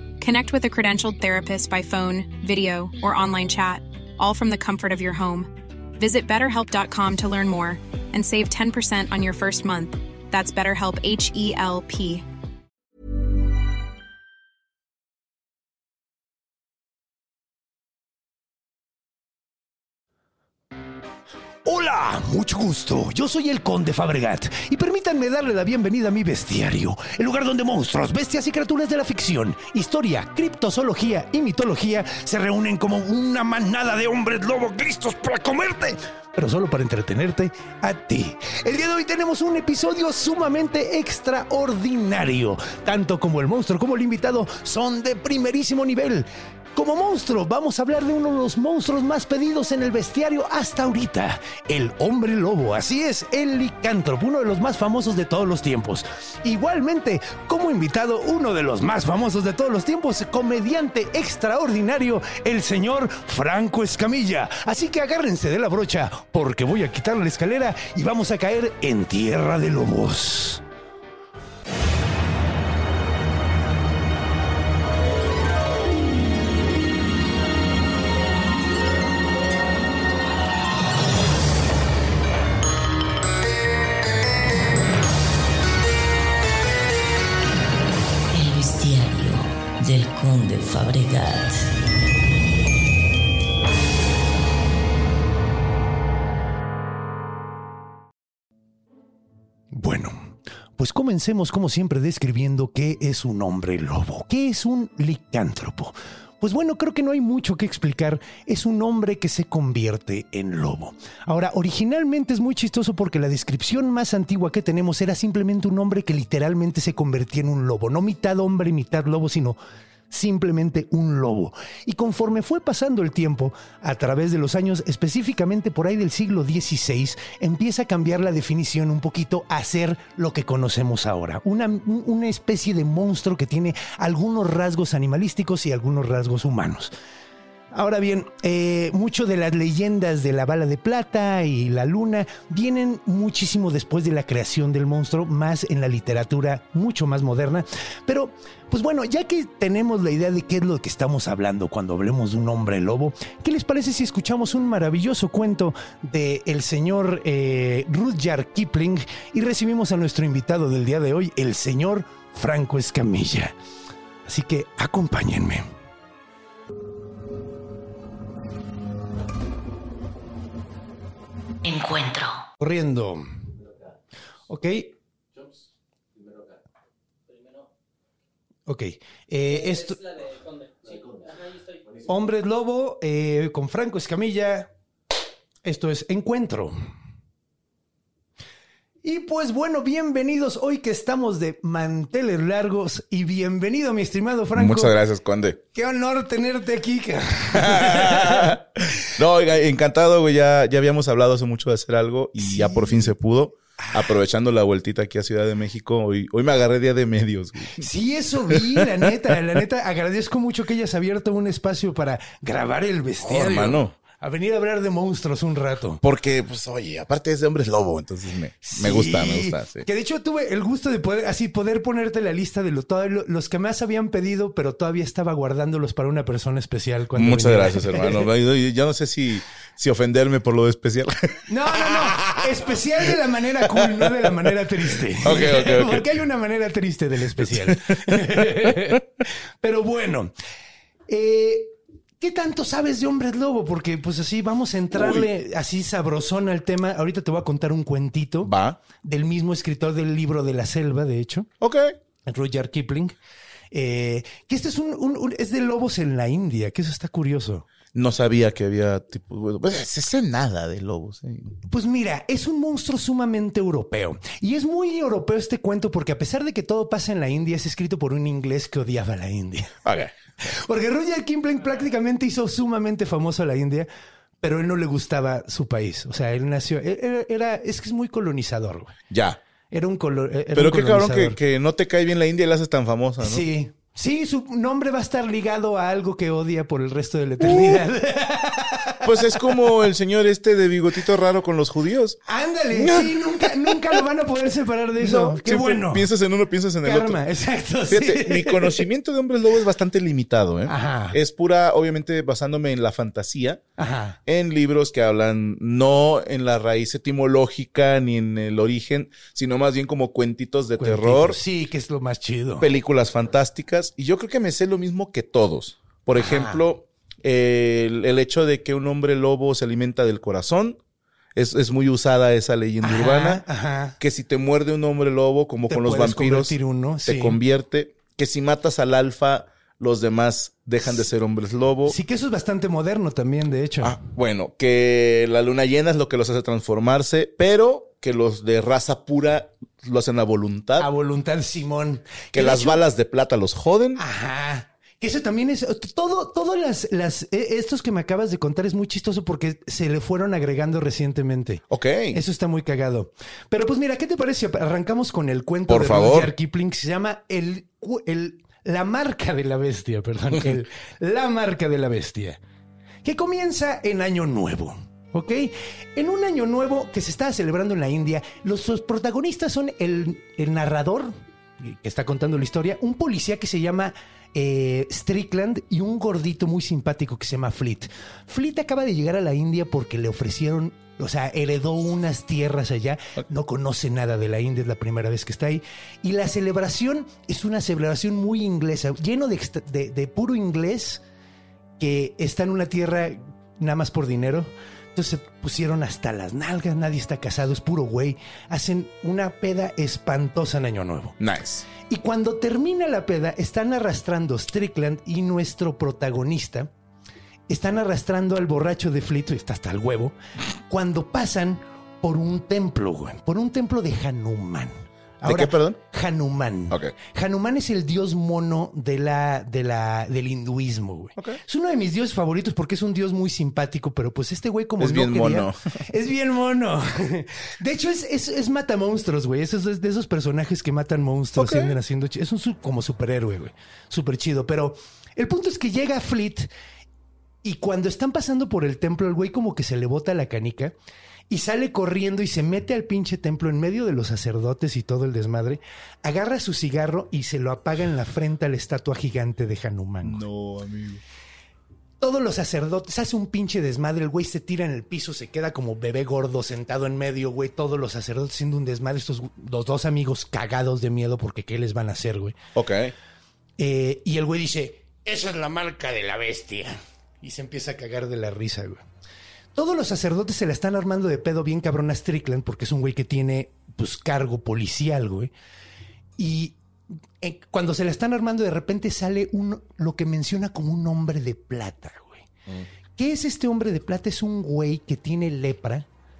Connect with a credentialed therapist by phone, video, or online chat, all from the comfort of your home. Visit betterhelp.com to learn more and save 10% on your first month. That's BetterHelp H E L P. Hola, mucho gusto. Yo soy el Conde Fabregat y permítanme darle la bienvenida a mi bestiario, el lugar donde monstruos, bestias y criaturas de la ficción, historia, criptozoología y mitología se reúnen como una manada de hombres lobos listos para comerte, pero solo para entretenerte a ti. El día de hoy tenemos un episodio sumamente extraordinario. Tanto como el monstruo como el invitado son de primerísimo nivel. Como monstruo, vamos a hablar de uno de los monstruos más pedidos en el bestiario hasta ahorita, el hombre lobo. Así es, el licántropo, uno de los más famosos de todos los tiempos. Igualmente, como invitado, uno de los más famosos de todos los tiempos, comediante extraordinario, el señor Franco Escamilla. Así que agárrense de la brocha, porque voy a quitar la escalera y vamos a caer en tierra de lobos. El bestiario del conde Fabregat. Bueno, pues comencemos como siempre describiendo qué es un hombre lobo, qué es un licántropo. Pues bueno, creo que no hay mucho que explicar. Es un hombre que se convierte en lobo. Ahora, originalmente es muy chistoso porque la descripción más antigua que tenemos era simplemente un hombre que literalmente se convertía en un lobo. No mitad hombre, mitad lobo, sino simplemente un lobo. Y conforme fue pasando el tiempo, a través de los años, específicamente por ahí del siglo XVI, empieza a cambiar la definición un poquito a ser lo que conocemos ahora. Una, un- una especie de monstruo que tiene algunos rasgos animalísticos y algunos rasgos humanos. Ahora bien, eh, mucho de las leyendas de la bala de plata y la luna vienen muchísimo después de la creación del monstruo, más en la literatura mucho más moderna. Pero, pues bueno, ya que tenemos la idea de qué es lo que estamos hablando cuando hablemos de un hombre lobo, ¿qué les parece si escuchamos un maravilloso cuento de el señor eh, Rudyard Kipling y recibimos a nuestro invitado del día de hoy, el señor Franco Escamilla? Así que acompáñenme. Encuentro. Corriendo. Ok. Ok. eh, esto. Hombres Lobo eh, con Franco Escamilla. Esto es Encuentro. Y pues bueno, bienvenidos hoy que estamos de manteles largos y bienvenido mi estimado Franco. Muchas gracias, Conde. Qué honor tenerte aquí. ca- No, oiga, encantado, güey. Ya, ya habíamos hablado hace mucho de hacer algo y ya por fin se pudo. Aprovechando la vueltita aquí a Ciudad de México, hoy, hoy me agarré día de medios, güey. Sí, eso vi, la neta, la neta. Agradezco mucho que hayas abierto un espacio para grabar el vestido. Oh, hermano. A venir a hablar de monstruos un rato. Porque, pues, oye, aparte es de hombres lobo, entonces me, me Sí. gusta, me gusta. sí. Que de hecho tuve el gusto de poder, así, poder ponerte la lista de lo- todo lo- los que más habían pedido, pero todavía estaba guardándolos para una persona especial. Cuando Muchas viniera. gracias, hermano. Yo yo no sé si, si ofenderme por lo especial. No, no, no. Especial de la manera cool, no de la manera triste. Ok, ok, ok. Porque hay una manera triste del especial. Pero bueno. eh, ¿Qué tanto sabes de Hombres Lobo? Porque pues así vamos a entrarle así sabrosón al tema. Ahorita te voy a contar un cuentito Va. del mismo escritor del libro de la selva, de hecho. Ok. Roger Kipling. eh, que este es un, un- un- es de lobos en la India, que eso está curioso. No sabía que había tipo. Pues, se sé nada de lobos. eh. Pues mira, es un monstruo sumamente europeo. Y es muy europeo este cuento porque a pesar de que todo pasa en la India, es escrito por un inglés que odiaba la India. Ok. Porque Roger Kipling prácticamente hizo sumamente famoso a la India, pero él no le gustaba su país. O sea, él nació, era, era- es que es muy colonizador. güey. Ya. Era un color. era Pero un qué cabrón que, colonizador. que no te cae bien la India y la haces tan famosa, ¿no? Sí. Sí, su nombre va a estar ligado a algo que odia por el resto de la eternidad. Uh. Pues es como el señor este de bigotito raro con los judíos. Ándale, sí, nunca, nunca lo van a poder separar de eso. No, Qué siempre bueno. Piensas en uno, piensas en el Karma, otro. exacto. Fíjate, sí. mi conocimiento de hombres lobo es bastante limitado, ¿eh? Ajá. Es pura, obviamente, basándome en la fantasía, Ajá. en libros que hablan no en la raíz etimológica ni en el origen, sino más bien como cuentitos de terror, Sí, que es lo más chido. películas fantásticas. Y yo creo que me sé lo mismo que todos. Por ejemplo, el, el hecho de que un hombre lobo se alimenta del corazón. Es, es muy usada esa leyenda Ajá, urbana. Ajá. Que si te muerde un hombre lobo, como Te con los puedes vampiros, convertir uno, te sí. convierte. Que si matas al alfa, los demás dejan de ser hombres lobo. Sí, que eso es bastante moderno también, de hecho. Ah, bueno, que la luna llena es lo que los hace transformarse, pero que los de raza pura lo hacen a voluntad. A voluntad, Simón. que Ah, de las hecho- Ah, balas de plata los joden. Ajá. Que eso también es. Todo, todas las, las. eh, Estos que me acabas de contar es muy chistoso porque se le fueron agregando recientemente. ok. Eso está muy cagado. Pero pues mira, ¿qué te parece? si Arrancamos con el cuento Por de favor. Rudyard Kipling que se llama el, cu- el- La marca de la bestia, perdón. el- la marca de la bestia. Que comienza en Año Nuevo. ¿Ok? En un año nuevo que se está celebrando en la India, los, los protagonistas son el, el narrador eh, que está contando la historia, un policía que se llama eh, Strickland y un gordito muy simpático que se llama Fleet. Fleet acaba de llegar a la India porque le ofrecieron, o sea, heredó unas tierras allá, no conoce nada de la India, es la primera vez que está ahí. Y la celebración es una celebración muy inglesa, lleno de, ext- de- de puro inglés que está en una tierra nada más por dinero. Entonces se pusieron hasta las nalgas, nadie está casado, es puro güey. Hacen una peda espantosa en Año Nuevo. Nice. Y cuando termina la peda, están arrastrando Strickland y nuestro protagonista. Están arrastrando al borracho de Flito, está hasta el huevo, cuando pasan por un templo, güey, por un templo de Hanuman. qué, perdón? Hanuman. Ok. Hanuman es el dios mono de la, de la, del hinduismo, güey. Ok. Es uno de mis dioses favoritos porque es un dios muy simpático, pero pues este güey como Es no bien quería- mono. Es bien mono. De hecho, es, es, es mata monstruos, güey. Es, es de esos personajes que matan monstruos Ok. y andan haciendo... ch- Es un su- como superhéroe, güey. Súper chido. Pero el punto es que llega Fleet y cuando están pasando por el templo, el güey como que se le bota la canica y sale corriendo y se mete al pinche templo en medio de los sacerdotes y todo el desmadre. Agarra su cigarro y se lo apaga en la frente a la estatua gigante de Hanuman. güey. No, amigo. Todos los sacerdotes hace un pinche desmadre. El güey se tira en el piso, se queda como bebé gordo sentado en medio, güey. Todos los sacerdotes haciendo un desmadre. Estos gu- los dos amigos cagados de miedo porque qué les van a hacer, güey. Ok. Eh, y el güey dice, esa es la marca de la bestia. Y se empieza a cagar de la risa, güey. Todos los sacerdotes se la están armando de pedo bien cabrón a Strickland porque es un güey que tiene, pues, cargo policial, güey. Y eh, cuando se la están armando, de repente sale un, lo que menciona como un hombre de plata, güey. ¿Qué es este hombre de plata? Es un güey que tiene lepra